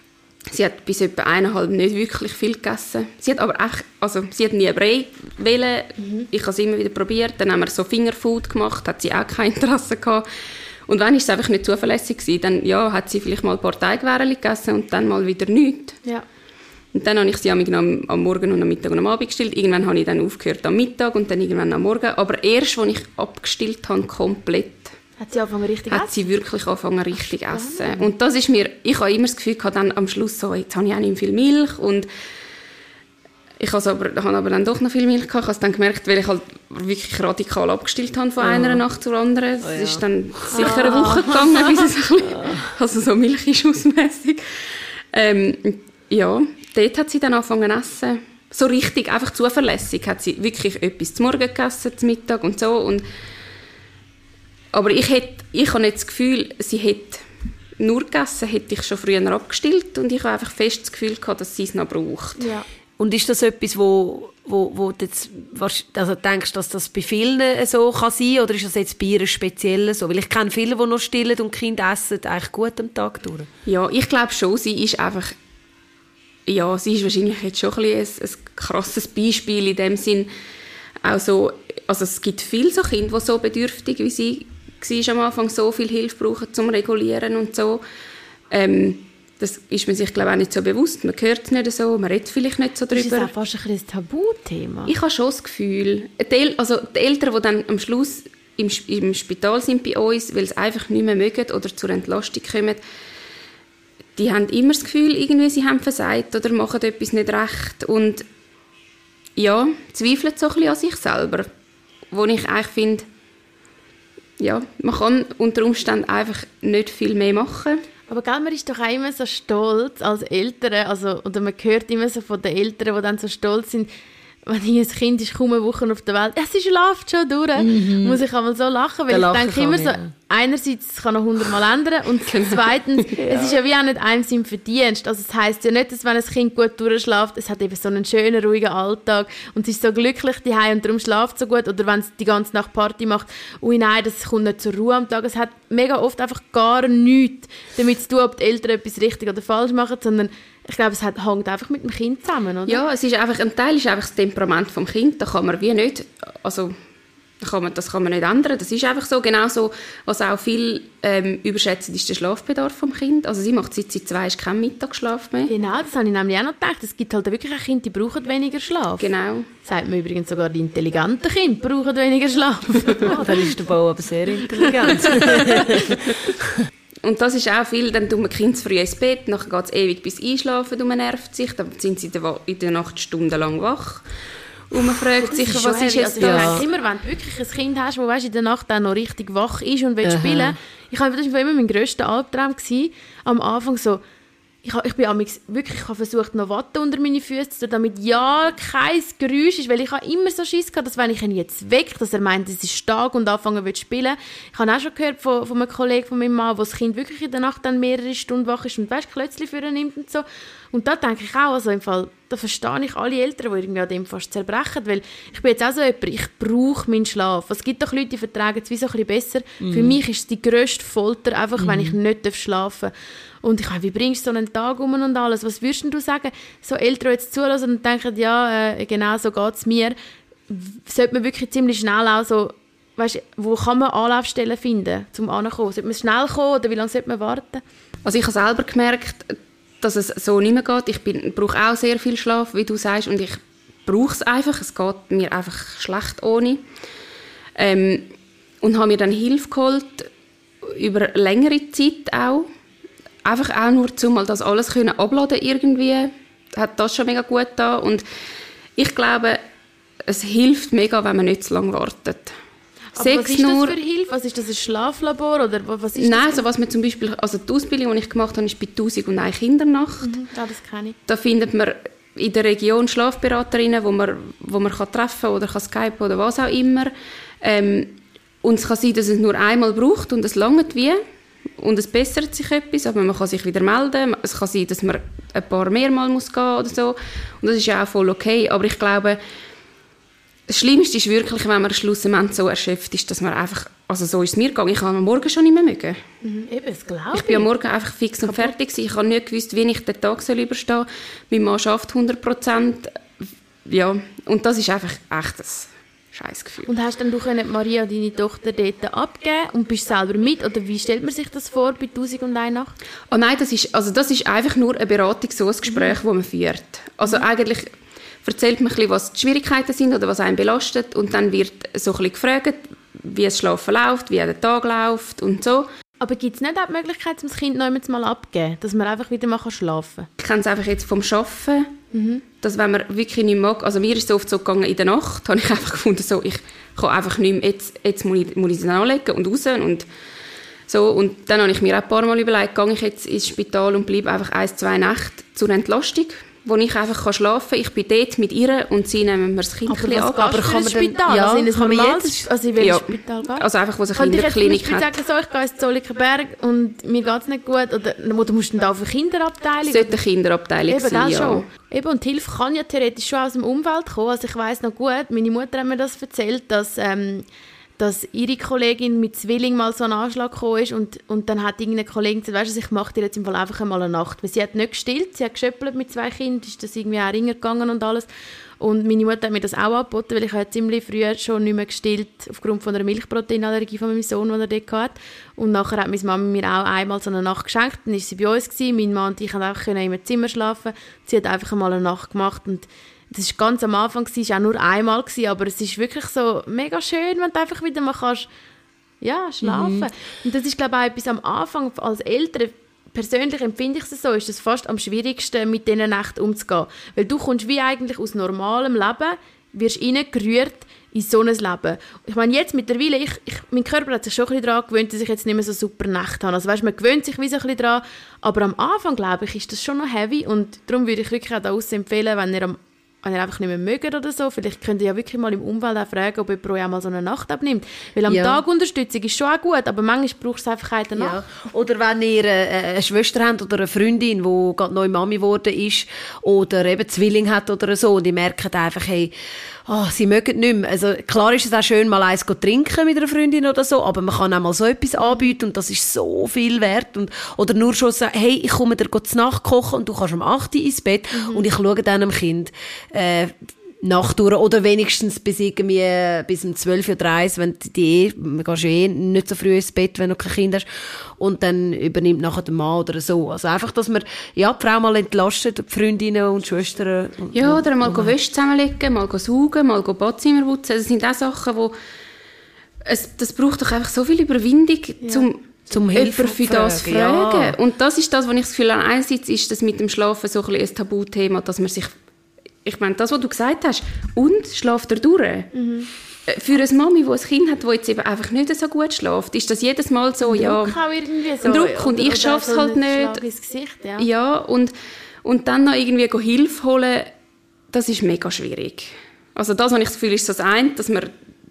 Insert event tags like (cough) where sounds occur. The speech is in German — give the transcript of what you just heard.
Sie hat bis etwa eineinhalb nicht wirklich viel gegessen. Sie hat aber echt, also sie hat nie Brei wählen. Ich habe es immer wieder probiert. Dann haben wir so Fingerfood gemacht, hat sie auch kein Interesse gehabt. Und wenn ist es einfach nicht zuverlässig gewesen, dann ja, hat sie vielleicht mal ein paar Teigwährchen gegessen und dann mal wieder nichts. Ja. Und dann habe ich sie am, Morgen und am Mittag und am Abend gestillt. Irgendwann habe ich dann aufgehört am Mittag und dann irgendwann am Morgen. Aber erst, als ich abgestillt habe, komplett, Hat sie angefangen richtig hat sie wirklich angefangen richtig essen. Und das ist mir, ich habe immer das Gefühl gehabt, dann am Schluss so, jetzt habe ich auch nicht viel Milch und ich habe aber, habe aber dann doch noch viel Milch gehabt. Ich habe dann gemerkt, weil ich halt wirklich radikal abgestillt habe von einer Nacht zur anderen. Es ist dann sicher eine Woche gegangen, bis es ein bisschen, also so milchschussmässig. Ähm, ja, dort hat sie dann angefangen zu essen. So richtig, einfach zuverlässig hat sie wirklich etwas zum Morgen gegessen, zum Mittag und so. Und aber ich, hätte, ich habe nicht das Gefühl, sie hätte nur gegessen, hätte ich schon früher abgestillt und ich habe einfach fest das Gefühl gehabt, dass sie es noch braucht. Ja. Und ist das etwas, wo, wo, wo du jetzt, also denkst, dass das bei vielen äh, so kann sein oder ist das jetzt bei ihr speziell so? Weil ich kenne viele, die noch stillen und Kind essen eigentlich gut am Tag durch. Ja, ich glaube schon, sie ist einfach, ja, sie ist wahrscheinlich jetzt schon ein, ein, ein krasses Beispiel in dem Sinn, auch so, also es gibt viele so Kinder, die so bedürftig wie sie war am Anfang, so viel Hilfe brauchen zum Regulieren und so. Ähm, das ist man sich, glaube ich, auch nicht so bewusst. Man hört es nicht so, man redet vielleicht nicht so Ist das drüber. auch fast ein Tabuthema? Ich habe schon das Gefühl, die, also die Eltern, die dann am Schluss im, im Spital sind bei uns, weil sie einfach nicht mehr mögen oder zur Entlastung kommen, die haben immer das Gefühl, irgendwie sie haben versagt oder machen etwas nicht recht und ja, zweifeln so ein bisschen an sich selber. Wo ich eigentlich finde, ja, man kann unter Umständen einfach nicht viel mehr machen. Aber gell, man ist doch auch immer so stolz als Eltern, also, oder man hört immer so von den Eltern, die dann so stolz sind, wenn ein Kind ist kaum eine Woche auf der Welt, ja, sie schlaft schon durch, muss ich einmal so lachen, weil Da ich denke immer ich, so, ja. einerseits, es kann noch hundertmal ändern und (laughs) zweitens, es ist ja wie auch nicht einem sein Verdienst, also es heisst ja nicht, dass wenn ein Kind gut durchschläft, es hat eben so einen schönen, ruhigen Alltag und es ist so glücklich daheim und darum schlaft es so gut. Oder wenn es die ganze Nacht Party macht, ui nein, das kommt nicht zur Ruhe am Tag, es hat mega oft einfach gar nichts damit zu tun, ob die Eltern etwas richtig oder falsch machen, sondern ich glaube, es hat, hängt einfach mit dem Kind zusammen, oder? Ja, es ist einfach, ein Teil ist einfach das Temperament vom Kind, da kann man wie nicht, also Das kann man, das kann man nicht ändern. Das ist einfach so. Genauso, was auch viel ähm, überschätzt, ist der Schlafbedarf vom Kind. Also sie macht seit sie zwei ist keinen Mittagsschlaf mehr. Genau, das habe ich nämlich auch noch gedacht. Es gibt halt wirklich auch Kinder, die brauchen weniger Schlaf. Genau. Sagt man übrigens sogar, die intelligenten Kinder brauchen weniger Schlaf. (laughs) oh, dann ist der Bau aber sehr intelligent. (laughs) Und das ist auch viel, dann tun wir Kind früh ins Bett, nachher geht es ewig bis einschlafen und man nervt sich, dann sind sie in der Nacht stundenlang wach. Und man fragt sich, ist was ist jetzt also, denke immer, wenn du wirklich ein Kind hast, das weißt, in der Nacht auch noch richtig wach ist und will spielen, ich habe, das war immer mein grösster Albtraum, gewesen, am Anfang so, ich, ich bin wirklich ich habe versucht, noch Watte unter meine Füße zu tun, damit ja kein Geräusch ist, weil ich habe immer so Schiss gehabt, dass wenn ich ihn jetzt wecke, dass er meint, es ist stark und anfangen zu spielen. Ich habe auch schon gehört von, von einem Kollegen von meinem Mann, wo das Kind wirklich in der Nacht dann mehrere Stunden wach ist und weißt, Klötzchen für ihn nimmt und so. Und da denke ich auch, also im Fall, da verstehe ich alle Eltern, die irgendwie an dem fast zerbrechen, weil ich bin jetzt auch so jemand, ich brauche meinen Schlaf. Es gibt doch Leute, die vertragen es wie so ein bisschen besser. Mhm. Für mich ist es die grösste Folter, einfach wenn ich nicht schlafen darf. Und ich meine, wie bringst du so einen Tag um und alles? Was würdest du sagen? So Eltern, jetzt zulassen und denken, ja, äh, genau so geht es mir, sollte man wirklich ziemlich schnell auch so, weißt, wo kann man Anlaufstellen finden, um anzukommen? Sollte man schnell kommen oder wie lange sollte man warten? Also ich habe selber gemerkt, dass es so nicht mehr geht. Ich brauche auch sehr viel Schlaf, wie du sagst, und ich brauche es einfach. Es geht mir einfach schlecht ohne. Ähm, und habe mir dann Hilfe geholt, über längere Zeit auch. Einfach auch nur, um mal das alles können abladen irgendwie, hat das schon mega gut da. Und ich glaube, es hilft mega, wenn man nicht zu lange wartet. Aber Sechs was ist nur, das für Hilfe? Was ist das, ein Schlaflabor oder was ist Nein, das? also was man zum Beispiel, also die Ausbildung, die ich gemacht habe, ist bei 1001 Kindernacht. Mhm, ja, das kenne ich. Da findet man in der Region Schlafberaterinnen, wo man, wo man kann treffen oder kann skypen oder was auch immer. Ähm, und es kann sein, dass es nur einmal braucht und es langt wie und es bessert sich etwas, aber man kann sich wieder melden. Es kann sein, dass man ein paar mehrmal muss gehen oder so und das ist ja auch voll okay. Aber ich glaube, das Schlimmste ist wirklich, wenn man schlussendlich so erschöpft ist, dass man einfach, also so ist es mir gegangen, ich habe am Morgen schon nicht mehr mögen. Mhm, eben, das glaube Ich bin am Morgen einfach fix und fertig gewesen. Ich habe nicht gewusst, wie ich den Tag soll überstehen soll. Mein Mann schafft 100 Prozent. Ja, und das ist einfach echt ein Scheißgefühl. Und hast dann du können Maria, deine Tochter, dort abgeben und bist selber mit? Oder wie stellt man sich das vor bei 1001 Nacht? Oh nein, das ist, also das ist einfach nur eine Beratung, so ein Gespräch, mhm. das man führt. Also mhm. eigentlich erzählt man ein bisschen, was die Schwierigkeiten sind oder was einen belastet und dann wird so ein bisschen gefragt, wie das Schlafen läuft, wie der Tag läuft und so. Aber gibt es nicht auch die Möglichkeit, das Kind noch mal abzugeben, dass man einfach wieder mal schlafen kann? Ich kenne es einfach jetzt vom Arbeiten, dass wenn man wirklich nicht mag, also mir ist es oft so gegangen, in der Nacht. Habe ich einfach gefunden, so, ich kann einfach nicht mehr, jetzt, jetzt muss ich, muss ich es anlegen und raus und so. Und dann habe ich mir auch ein paar Mal überlegt, gehe ich jetzt ins Spital und bleibe einfach ein, zwei Nächte zur Entlastung wo ich einfach schlafen kann. Ich bin dort mit ihr und sie nehmen mir das Kind aber ab. Aber kann man Spital? Ja, also in ein normales, jetzt, also in welches ja, Spital geht? Also einfach, wo es eine Könnte Kinderklinik ich jetzt hat. sagen, so, ich gehe ins Zollikenberg und mir geht es nicht gut, oder, oder musst du dann da auf eine Kinderabteilung? Sollte eine Kinderabteilung Eben, sein, ja. Schon. Eben, und Hilfe kann ja theoretisch schon aus dem Umfeld kommen. Also ich weiss noch gut, meine Mutter hat mir das erzählt, dass... Ähm, dass ihre Kollegin mit Zwilling mal so einen Anschlag gekommen ist und, und dann hat irgendeine Kollegin gesagt, weißt du, ich mache dir jetzt im Fall einfach einmal eine Nacht. Weil sie hat nicht gestillt, sie hat geschöppelt mit zwei Kindern, ist das irgendwie auch ringer gegangen und alles. Und meine Mutter hat mir das auch angeboten, weil ich habe ziemlich früh schon nicht mehr gestillt, aufgrund von einer Milchproteinallergie von meinem Sohn, den er dort hatte. Und nachher hat meine Mama mir auch einmal so eine Nacht geschenkt, dann war sie bei uns, gewesen. mein Mann und ich konnten einfach in einem Zimmer schlafen. Sie hat einfach einmal eine Nacht gemacht und das war ganz am Anfang, es war auch nur einmal, gewesen, aber es ist wirklich so mega schön, wenn du einfach wieder mal kannst, ja, schlafen. Mhm. Und das ist, glaube ich, auch etwas am Anfang als Eltern, persönlich empfinde ich es so, ist es fast am schwierigsten, mit diesen Nächten umzugehen. Weil du kommst wie eigentlich aus normalem Leben, wirst reingerührt in so ein Leben. Ich meine, jetzt mittlerweile, ich, ich, mein Körper hat sich schon ein bisschen daran gewöhnt, dass ich jetzt nicht mehr so super Nächte habe. Also weißt, man gewöhnt sich wie so ein bisschen daran, aber am Anfang, glaube ich, ist das schon noch heavy und darum würde ich wirklich auch da empfehlen, wenn ihr am wenn ihr einfach nicht mehr mögt oder so, vielleicht könnt ihr ja wirklich mal im Umfeld auch fragen, ob jemand auch mal so eine Nacht abnimmt. Weil am ja. Tag Unterstützung ist schon auch gut, aber manchmal braucht es einfach eine Nacht. Ja. Oder wenn ihr äh, eine Schwester habt oder eine Freundin, die gerade neu Mami geworden ist oder eben Zwilling hat oder so und ihr merkt einfach, hey, oh, sie mögen nicht mehr. Also klar ist es auch schön, mal eins zu trinken mit einer Freundin oder so, aber man kann auch mal so etwas anbieten und das ist so viel wert. Und, oder nur schon sagen, hey, ich komme dir zu Nacht kochen und du kannst um 8 Uhr ins Bett mhm. und ich schaue dann am Kind. Äh, Nacht durch oder wenigstens bis irgendwie bis um 12 Uhr 30, wenn die eh, man gehst ja eh nicht so früh ins Bett, wenn du kein Kind hast und dann übernimmt nachher der Mann oder so. Also einfach, dass man ja, die Frau mal entlastet, die Freundinnen und Schwestern. Und, ja, oder mal und, Wäsche zusammenlegen, mal saugen, mal Badzimmer putzen. Das sind auch Sachen, wo es, das braucht doch einfach so viel Überwindung, ja. zum zum Hilfe für das fragen. Ja. Und das ist das, was ich das Gefühl habe, einerseits ist das mit dem Schlafen so ein, ein Tabuthema, dass man sich, ich meine, das, was du gesagt hast, und schlaft er durch? Mhm. Für eine Mami, die ein Kind hat, das jetzt eben einfach nicht so gut schläft, ist das jedes Mal so, ein ja... Druck auch irgendwie so. Druck und ich schaffe es halt nicht. Gesicht, ja. ja, und, und dann noch irgendwie Hilfe holen, das ist mega schwierig. Also das, was ich das Gefühl ist das eine, dass man